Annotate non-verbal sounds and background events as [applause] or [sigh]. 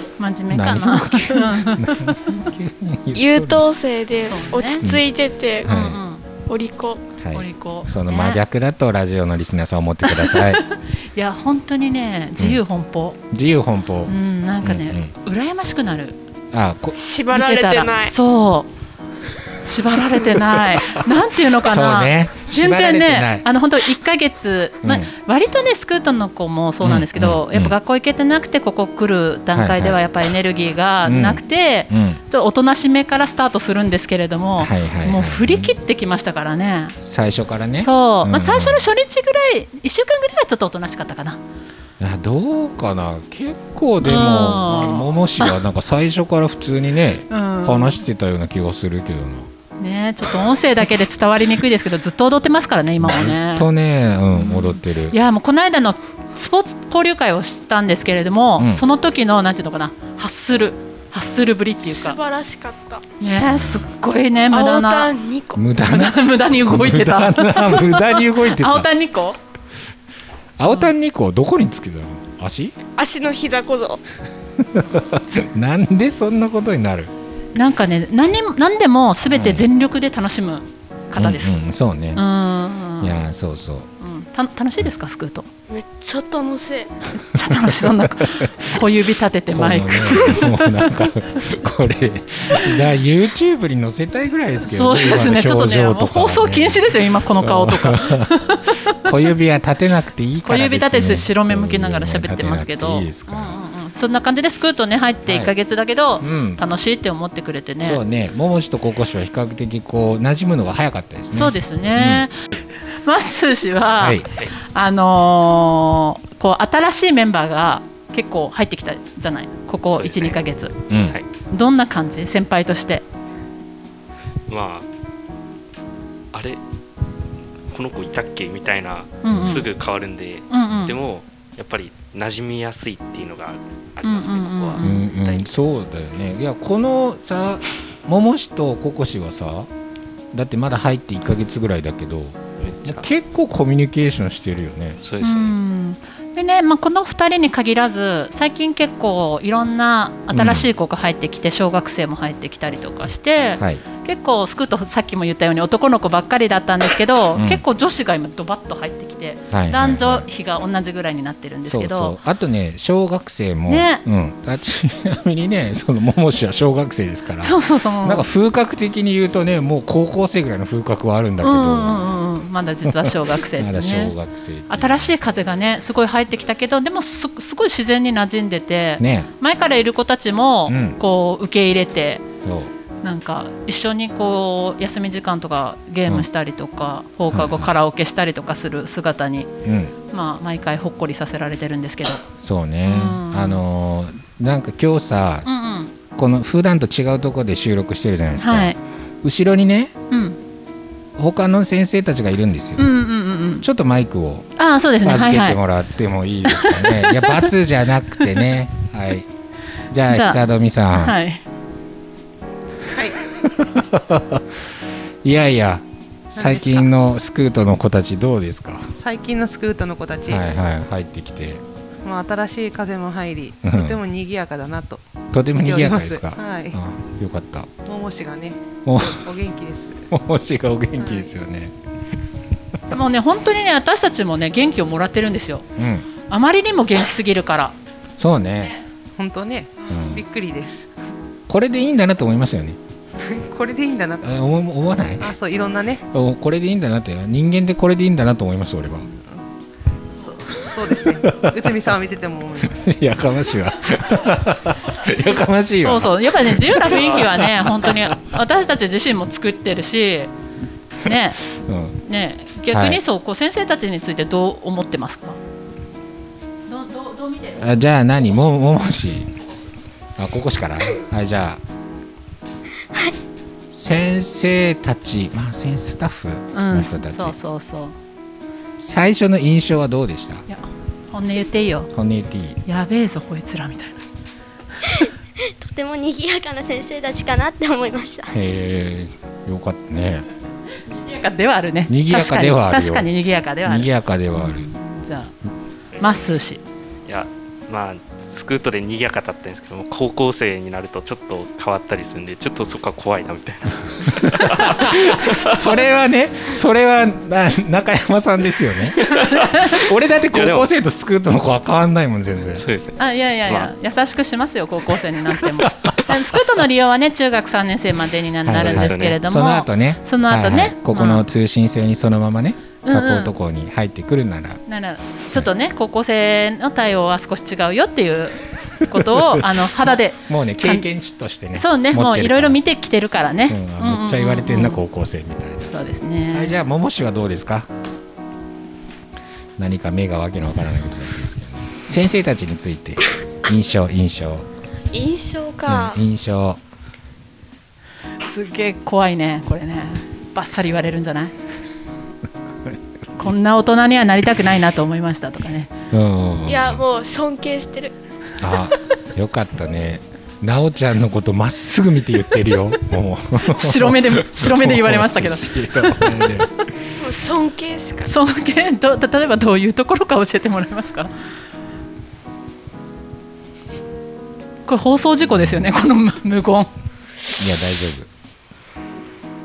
真面目かな何を急に優等生でそうね落ち着いてて、はお利口うんうん、おは利い。口そのね真逆だとラジオのリスナーさん思ってくだ [laughs] さい。いや本当にね自由奔放、自由奔放うん。なんかね、羨ましくなるあ、こ縛られてないそう縛られて [laughs] ないなんていうのかそなうね。全縛られ然てないね、あの本当1ヶ月、まあうん割とねスクートの子もそうなんですけうど、んうんやっぱ学校行けてなくてここ来る段階でははいはいやっぱエネルギーがなくて、うん。ちょっとおとなしめからスタートするんですけれども、はいはいはいもう振り切ってきましたからね。最初からね。そう、うんまあ最初の初日ぐらい1週間ぐらいはちょっとおとなしかったかな。あどうかな結構でもうんまあももしはなんか最初から普通にねうん話してたような気がするけどなねちょっと音声だけで伝わりにくいですけどずっと踊ってますからね今もねずっ。とねうん踊ってるいやもうこの間のスポーツ交流会をしたんですけれども、うんその時のなんていうのかなハッスルハッスルぶりっていう素か晴らしかったねすっごいね無駄青なタン2個無駄な [laughs] 無駄に動いてた無駄な無駄に動いて青たタン2個青タン2個どこにつけたの足足の膝小僧なんでそんなことになるなんかね何何でも全て全力で楽しむ方です、うんうんそうねうーんいやそうそううんた楽しいですかスクートめっちゃ楽しいめっちゃ楽しそうなん [laughs] か小指立ててこのマイねク、もうなんかこれだ YouTube に載せたいぐらいですけそどうですねちょっとねもう放送禁止ですよ今この顔とか小指は立てなくていいか小ら指立て別てに白目向きながら喋ってますけ小ど指立てなくていいですかうんうんうんそんな感じでスクートね入ってはい1か月だけど、らうん楽しいって思ってくれてねそうね桃地とココシは比較的こう馴染むのが早かったですねそうですね、マッスー氏は、はいあのーこう新しいメンバーが結構入ってきたじゃないここそうです12、ね2ヶ月うんはいどんな感じ先輩としてまああれこの子いたっけみたいな、うんうんすぐ変わるんで、うんうんでもやっぱり馴染みやすいっていうのがありますね、うんこうんうんこうは、うんんうんそうだよねいやこのさ桃地とココシはさだってまだ入って1か月ぐらいだけどめっちゃ結構コミュニケーションしてるよねそううですね、んでねまあ、この2人に限らず最近結構いろんな新しい子が入ってきて、小学生も入ってきたりとかして、はい結構スクートさっきも言ったように男の子ばっかりだったんですけど、うん結構女子が今ドバッと入ってきて、はい男はい女はい比が同じぐらいになってるんですそうけそどうあとね小学生もねうんあちなみにねその桃地は小学生ですからそうそうそうなんか風格的に言うとねもう高校生ぐらいの風格はあるんだけうど、んうんうんうんまだ実は小学生までだす小ね学生っていう新しい風がねすごい入ってきたけどでもすすごい自然に馴染んでて、ね前からいる子たちもうんこう受け入れて、そうなんか一緒にこう休み時間とかゲームしたりとか、放課後カラオケしたりとかする姿に、うんまあ、毎回ほっこりさせられてるんですけど、そうね、うんあのーなんか今日さう、んうん、この普段と違うところで収録してるじゃないですか、はい、後ろにねうん、他の先生たちがいるんですよ、うんうんうんうんちょっとマイクをああそうですね預はいけはていもらってもいいですかね、 [laughs] いや罰じゃなくてねはいじゃあじゃあ久富さん、はいい、やいや最近のスクートの子たちどうですか最近のスクートの子たち、はいはい入ってきてまあ、新しい風も入り、うんとても賑やかだなととても賑やかですかはいあよかった桃氏がねもお元気ですう [laughs] もしがお元気ですよね、もうね本当にね私たちもね元気をもらってるんですようんあまりにも元気すぎるからそうね、本当ねうんびっくりですこれでいいんだなと思いましたよねこれでいいんだなとあ思思わないあそういろんなねおこれでいいんだなって人間でこれでいいんだなと思いました俺はそうそうですね。内海さんを見てても思います。 [laughs] やかましいわ [laughs] やかましいわそうそうやっぱりね自由な雰囲気はね [laughs] 本当に私たち自身も作ってるしねうんね逆はにいそう、こう先生たちについてどう思ってますかどどどう見てるあじゃあ何もももしあここしからはいじゃあ、先生たちまあ先生スタッフうのん人たち、そうそうそう最初の印象はどうでしたいや本音言っていいよ本音言っていいやべえぞこいつらみたいなとても賑やかな先生たちかなって思いましたへえよかったね賑やかではあるね賑やかではあるよ確かに確かに賑やかではあ賑るやかではあるじゃあまっすー氏いやまあスクートで賑やかだったんですけども高校生になるとちょっと変わったりするんでちょっとそこは怖いなみたいなそれはねそれはな中山さんですよ [laughs] ね俺だって高校生とスクートの子は変わんないもん全然そうですねあいやいやいや、優しくしますよ高校生になっても [laughs] あのスクートの利用はね中学3年生までになはいなるんですけれども、その後ねその後ねはいはいここまのあ通信制にそのままねうんサポート校に入ってくるなら、ならちょっとね高校生の対応は少し違うよっていうこと [laughs] をあの肌でもうね経験値としてねそう持ってねるからもういろいろ見てきてるからね、ううんんうんうんうんめっちゃ言われてんな高校生みたいそうですな、はい、じねゃあ桃氏はどうですか何か目がわけのわからないことになってますけど先生たちについて印象印象、印象うん、印象すっげえ怖いねこれねバッサリ言われるんじゃないこんな大人にはなりたくないなと思いましたとかねうんいやもう尊敬してるあよかったねなおちゃんのことまっすぐ見て言ってるよもう白目で白目で言われましたけ [laughs] ど白目でもう尊敬しか尊敬ど例えばどういうところか教えてもらえますかこれ放送事故ですよねこの無無言いや大